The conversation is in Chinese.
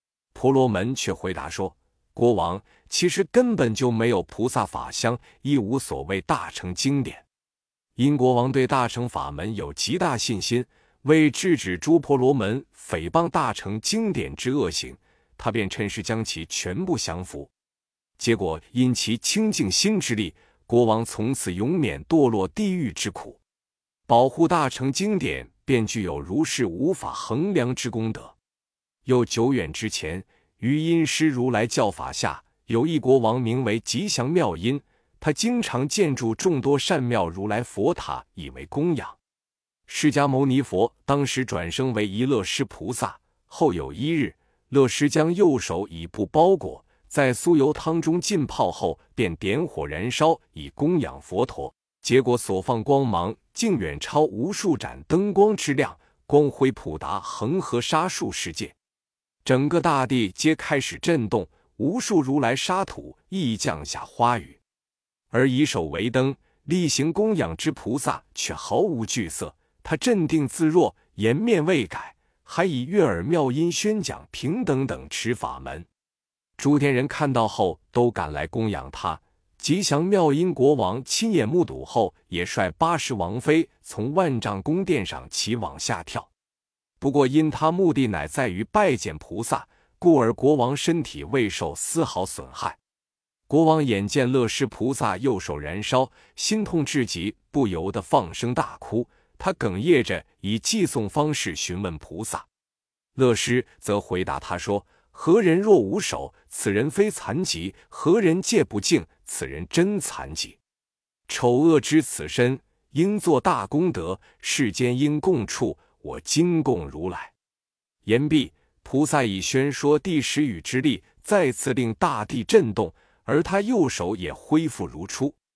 婆罗门却回答说：“国王，其实根本就没有菩萨法相，亦无所谓大乘经典。因国王对大乘法门有极大信心。”为制止诸婆罗门诽谤大乘经典之恶行，他便趁势将其全部降服。结果因其清净心之力，国王从此永免堕落地狱之苦。保护大乘经典，便具有如是无法衡量之功德。又久远之前，于阴师如来教法下，有一国王名为吉祥妙音，他经常建筑众多善妙如来佛塔，以为供养。释迦牟尼佛当时转生为一乐师菩萨，后有一日，乐师将右手以布包裹，在酥油汤中浸泡后，便点火燃烧以供养佛陀。结果所放光芒竟远超无数盏灯光之亮，光辉普达恒河沙数世界，整个大地皆开始震动，无数如来沙土亦降下花雨。而以手为灯，例行供养之菩萨却毫无惧色。他镇定自若，颜面未改，还以悦耳妙音宣讲平等等持法门。诸天人看到后，都赶来供养他。吉祥妙音国王亲眼目睹后，也率八十王妃从万丈宫殿上起往下跳。不过因他目的乃在于拜见菩萨，故而国王身体未受丝毫损害。国王眼见乐师菩萨右手燃烧，心痛至极，不由得放声大哭。他哽咽着，以寄送方式询问菩萨。乐师则回答他说：“何人若无手？此人非残疾；何人戒不净？此人真残疾。丑恶之此身，应作大功德。世间应共处，我今供如来。”言毕，菩萨以宣说第十语之力，再次令大地震动，而他右手也恢复如初。